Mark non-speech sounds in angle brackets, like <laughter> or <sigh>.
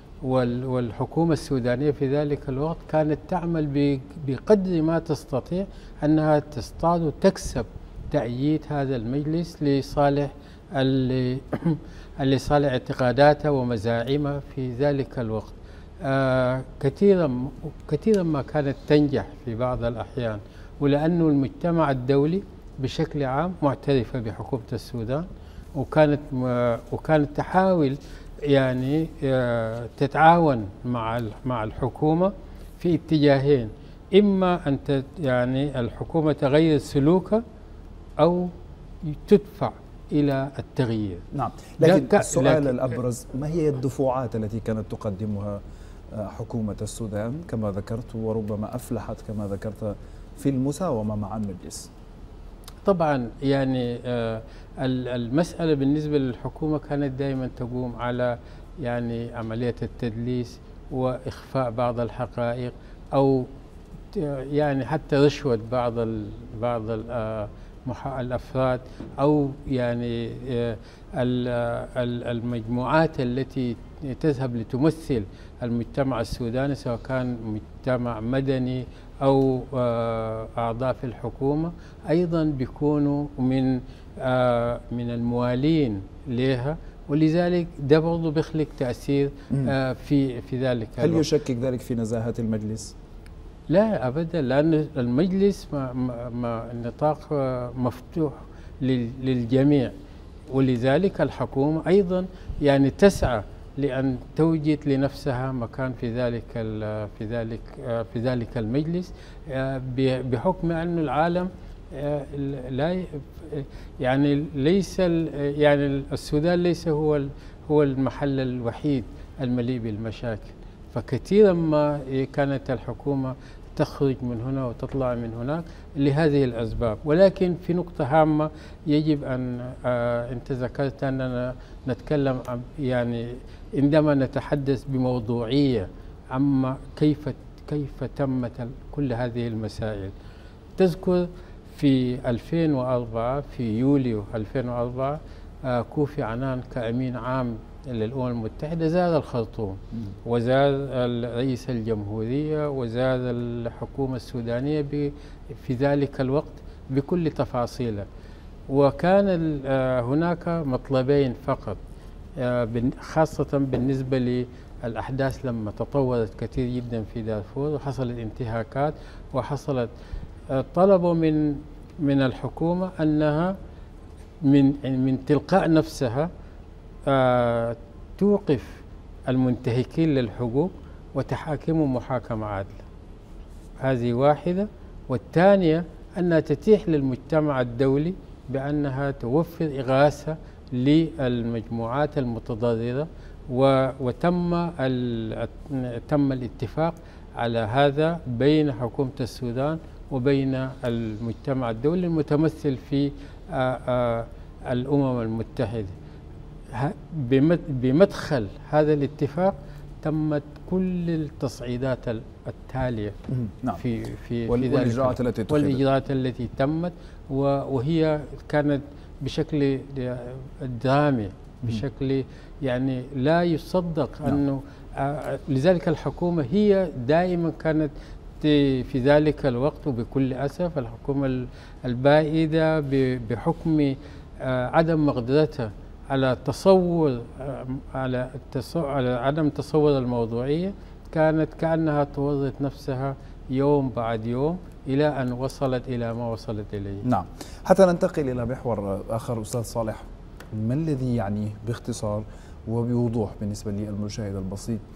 وال- والحكومة السودانية في ذلك الوقت كانت تعمل بقدر ما تستطيع أنها تصطاد وتكسب تأييد هذا المجلس لصالح اللي <coughs> لصالح اعتقاداتها ومزاعمها في ذلك الوقت. آه كثيرا كثيرا ما كانت تنجح في بعض الأحيان ولأنه المجتمع الدولي بشكل عام معترفة بحكومة السودان وكانت وكانت تحاول يعني آه، تتعاون مع مع الحكومة في اتجاهين. إما أن يعني الحكومة تغير سلوكها أو تدفع إلى التغيير. نعم. لكن السؤال الأبرز ما هي الدفوعات التي كانت تقدمها آه، حكومة السودان كما ذكرت وربما أفلحت كما ذكرت في المساومة مع المجلس طبعا يعني آه، المسألة بالنسبة للحكومة كانت دائما تقوم على يعني عملية التدليس وإخفاء بعض الحقائق أو يعني حتى رشوة بعض بعض آه، الأفراد أو يعني آه، المجموعات التي تذهب لتمثل المجتمع السوداني سواء كان مجتمع مدني أو آه، أعضاء في الحكومة أيضا بيكونوا من آه، من الموالين لها ولذلك ده برضه بيخلق تأثير في في ذلك هل يشكك ذلك في نزاهه المجلس؟ لا ابدا لأن المجلس ما ما النطاق مفتوح للجميع ولذلك الحكومة أيضا يعني تسعى لأن توجد لنفسها مكان في ذلك في ذلك في ذلك المجلس بحكم أن العالم لا يعني ليس يعني السودان ليس هو هو المحل الوحيد المليء بالمشاكل. فكثيرا ما كانت الحكومة تخرج من هنا وتطلع من هناك لهذه الأسباب. ولكن في نقطة هامة يجب أن آه أنت ذكرت أننا نتكلم يعني عندما نتحدث بموضوعية عما كيف كيف تمت كل هذه المسائل. تذكر في 2004 في يوليو 2004 آه كوفي عنان كأمين عام للأمم المتحدة زاد الخرطوم. وزاد رئيس الجمهورية وزاد الحكومة السودانية في ذلك الوقت بكل تفاصيله. وكان آه، هناك مطلبين فقط. خاصة بالنسبة للأحداث لما تطورت كثير جدا في دارفور وحصلت انتهاكات وحصلت آه، طلبوا من من الحكومة أنها من من تلقاء نفسها آه، توقف المنتهكين للحقوق وتحاكمهم محاكمة عادلة. هذه واحدة. والثانية أنها تتيح للمجتمع الدولي بأنها توفر إغاثة للمجموعات المتضررة وتم تم الاتفاق على هذا بين حكومة السودان وبين المجتمع الدولي المتمثل في الأمم المتحدة. بمدخل هذا الاتفاق تمت كل التصعيدات التالية نعم. في في والإجراءات التي اتخذت. والإجراءات التي تمت وهي كانت بشكل درامي بشكل يعني لا يصدق نعم. أنه آه، لذلك الحكومة هي دائما كانت في ذلك الوقت وبكل أسف الحكومة البائدة بحكم آه، عدم مقدرتها على تصور على على عدم تصور الموضوعية كانت كأنها توظف نفسها يوم بعد يوم إلى أن وصلت إلى ما وصلت إليه. نعم، حتى ننتقل إلى محور آخر أستاذ صالح، ما الذي يعنيه باختصار وبوضوح بالنسبة للمشاهد البسيط؟